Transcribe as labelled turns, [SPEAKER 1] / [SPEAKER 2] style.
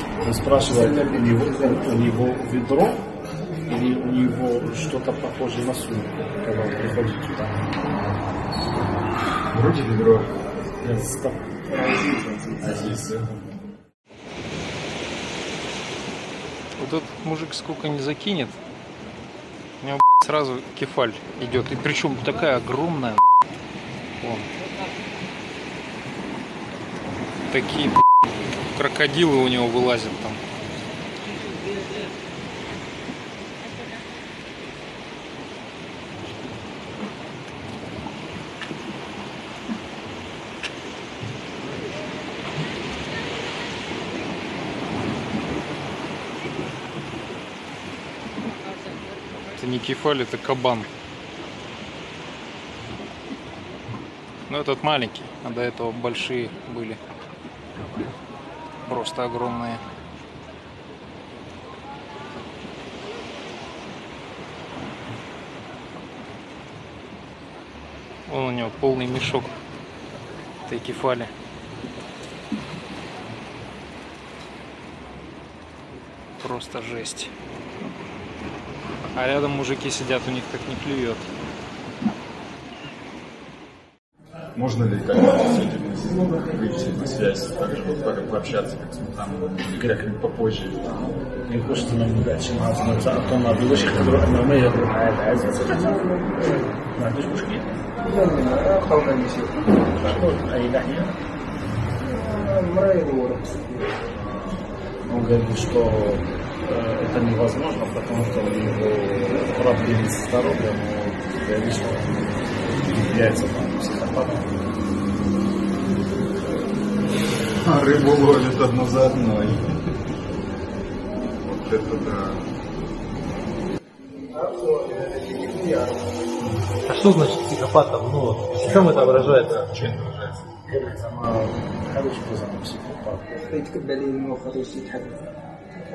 [SPEAKER 1] Он спрашивает, у него, у него ведро или у него что-то похожее на сумку, когда он приходит туда?
[SPEAKER 2] Вроде ведро.
[SPEAKER 1] Азиз.
[SPEAKER 3] Вот этот мужик сколько не закинет, у него, блядь, сразу кефаль идет. И причем такая огромная. Вон. Такие крокодилы у него вылазят там. Это не кефаль, это кабан. Но этот маленький, а до этого большие были. Просто огромные. Вон у него полный мешок этой кефали. Просто жесть. А рядом мужики сидят, у них так не клюет.
[SPEAKER 2] Можно ли как-то действительно выйти на связь, также вот, как пообщаться, как там, как-нибудь попозже?
[SPEAKER 1] Там. Én köszönöm, hogy megcsináltam az átonnal bűnös, és akkor a megyekről elhez. Mert is most ki?
[SPEAKER 4] حول المسير.
[SPEAKER 1] أي ناحية؟
[SPEAKER 4] مريض ورقص.
[SPEAKER 1] Он говорит, что э, это невозможно, потому что у него проблемы со здоровьем, но для личного является там психопатов.
[SPEAKER 2] А рыбу ловит одну за одной. Вот это да.
[SPEAKER 5] А что значит психопатом? Ну, в чем это выражается?
[SPEAKER 2] Чем это выражается?
[SPEAKER 1] Психопат.
[SPEAKER 4] Это когда Ленин хороший